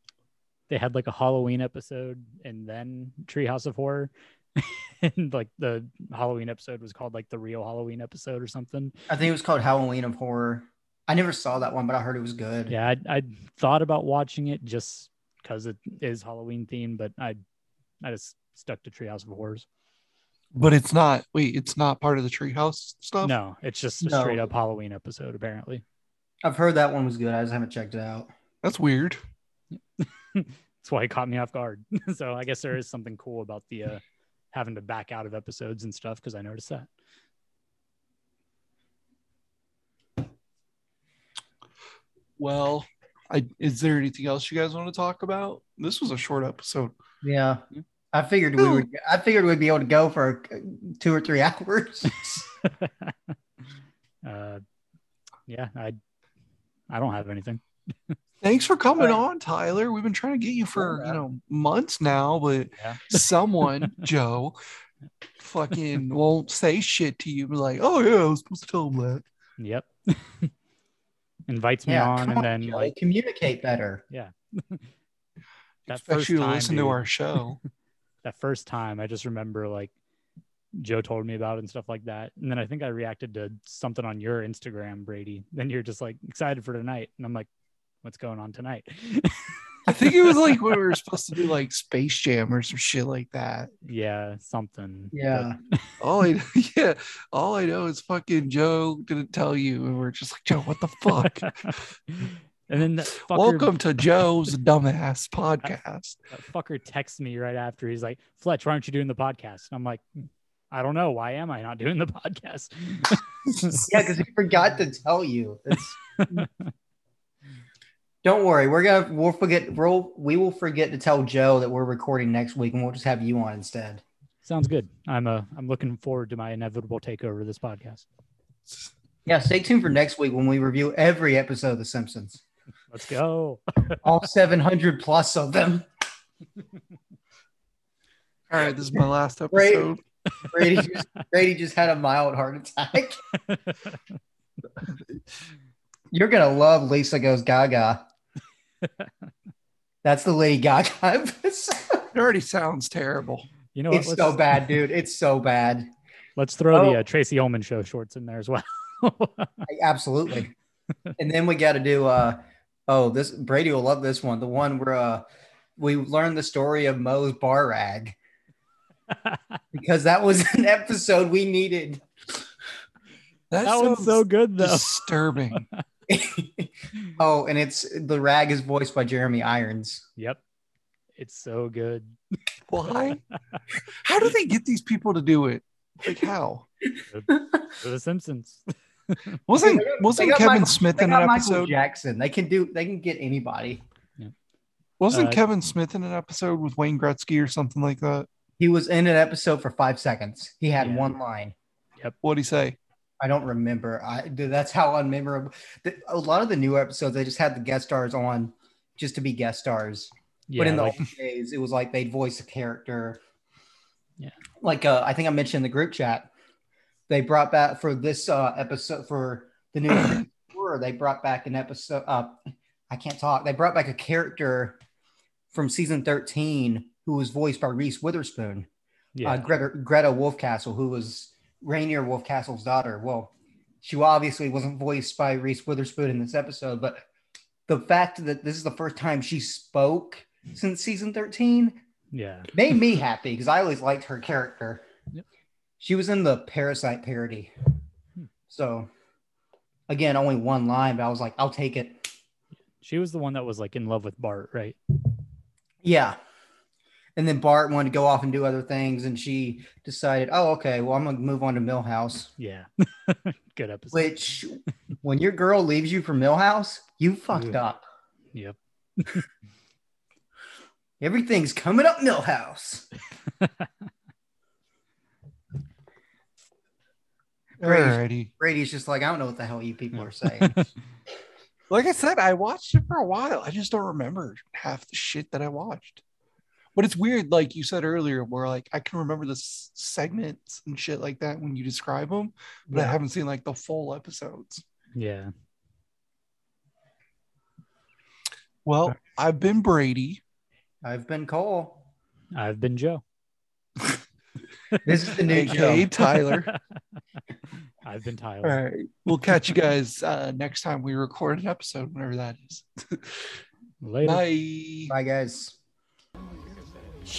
they had like a Halloween episode and then Treehouse of Horror. and like the Halloween episode was called like the real Halloween episode or something. I think it was called Halloween of Horror. I never saw that one, but I heard it was good. Yeah, I, I thought about watching it just because it is Halloween themed, but I I just stuck to Treehouse of Horrors. But it's not wait, it's not part of the treehouse stuff. No, it's just a Um, No. straight up Halloween episode, apparently. I've heard that one was good. I just haven't checked it out. That's weird. That's why it caught me off guard. so I guess there is something cool about the uh, having to back out of episodes and stuff because I noticed that. Well, I is there anything else you guys want to talk about? This was a short episode. Yeah. Yeah. I figured we would I figured we'd be able to go for uh, two or three hours. uh, yeah, I I don't have anything. Thanks for coming Alright. on, Tyler. We've been trying to get you for you Yeah, man. know months now, but Yeah. someone, Joe, fucking won't say shit to you. Be Like, oh yeah, I was supposed to tell him that. Yep. Invites me yeah. on, come and then Joey, like communicate better. that Expect first you to time, listen dude, to our show. that first time, I just remember like Joe told me about it and stuff like that. And then I think I reacted to something on your Instagram, Brady. Then you're just like excited for tonight, and I'm like, what's going on tonight? I think it was like when we were supposed to do like Space Jam or some shit like that. yeah, something. but Yeah. All I yeah, all I know is fucking Joe didn't tell you, and we're just like Joe, what the fuck? and then that fucker, Welcome to Joe's dumbass podcast. that fucker texts me right after. He's like, Fletch, why aren't you doing the podcast? And I'm like, I don't know. Why am I not doing the podcast? Yeah, because he forgot to tell you. It's- Don't worry, we're gonna we'll forget we'll we will forget to tell Joe that we're recording next week, and we'll just have you on instead. Sounds good. I'm uh, I'm looking forward to my inevitable takeover of this podcast. Yeah, stay tuned for next week when we review every episode of The Simpsons, Let's go. all 700 plus of them. All right, this is my last episode. Great. Brady just, Brady just had a mild heart attack. You're gonna love Lisa Goes Gaga. That's the Lady Gaga episode. It already sounds terrible. You know what? It's let's, so bad, dude. It's so bad. let's throw the Oh. uh, Tracy Ullman show shorts in there as well. Absolutely. and then we got to do uh oh this Brady will love this one. The one where uh we learned the story of Moe's bar rag because that was an episode we needed. That, that one's sounds so good though. disturbing. oh, and it's the rag is voiced by Jeremy Irons. Yep. It's so good. Why? How do they get these people to do it? Like how? For the Simpsons. Wasn't They got- they wasn't got Kevin Michael- Smith They in an got Michael episode? Jackson. They can do. They can get anybody. Wasn't Uh, Kevin Smith in an episode with Wayne Gretzky or something like that? He was in an episode for five seconds. He had Yeah. one line. What'd he say? I don't remember. I dude, that's how unmemorable. The, a lot of the new episodes, they just had the guest stars on just to be guest stars. Yeah, but in the like- old days, it was like they'd voice a character. Yeah. Like uh, I think I mentioned in the group chat, they brought back for this uh, episode for the new tour. They brought back an episode. Uh, I can't talk. They brought back a character from season thirteen who was voiced by Reese Witherspoon yeah. uh, Greta, Greta Wolfcastle, who was Rainier Wolfcastle's daughter. Well, she obviously wasn't voiced by Reese Witherspoon in this episode, but the fact that this is the first time she spoke since season 13 yeah. made me happy because I always liked her character. Yep. She was in the Parasite parody. Hmm. So, again, only one line, but I was like, I'll take it. She was the one that was like in love with Bart, right? Yeah. And then Bart wanted to go off and do other things, and she decided, oh, okay, well, I'm going to move on to Millhouse. Yeah. good episode. Which, when your girl leaves you for Millhouse, you fucked Yeah. up. Yep. Everything's coming up Millhouse. Great. Alrighty. Brady's just like, I don't know what the hell you people are saying. Like I said, I watched it for a while. I just don't remember half the shit that I watched. But it's weird, like you said earlier, where like I can remember the s- segments and shit like that when you describe them, but I Yeah. haven't seen like the full episodes. yeah. Well, I've been Brady. I've been Cole. I've been Joe. This is the new AKA show. Tyler. I've been All Tyler. right. We'll catch you guys uh, next time we record an episode, whenever that is. Later. Bye. Bye,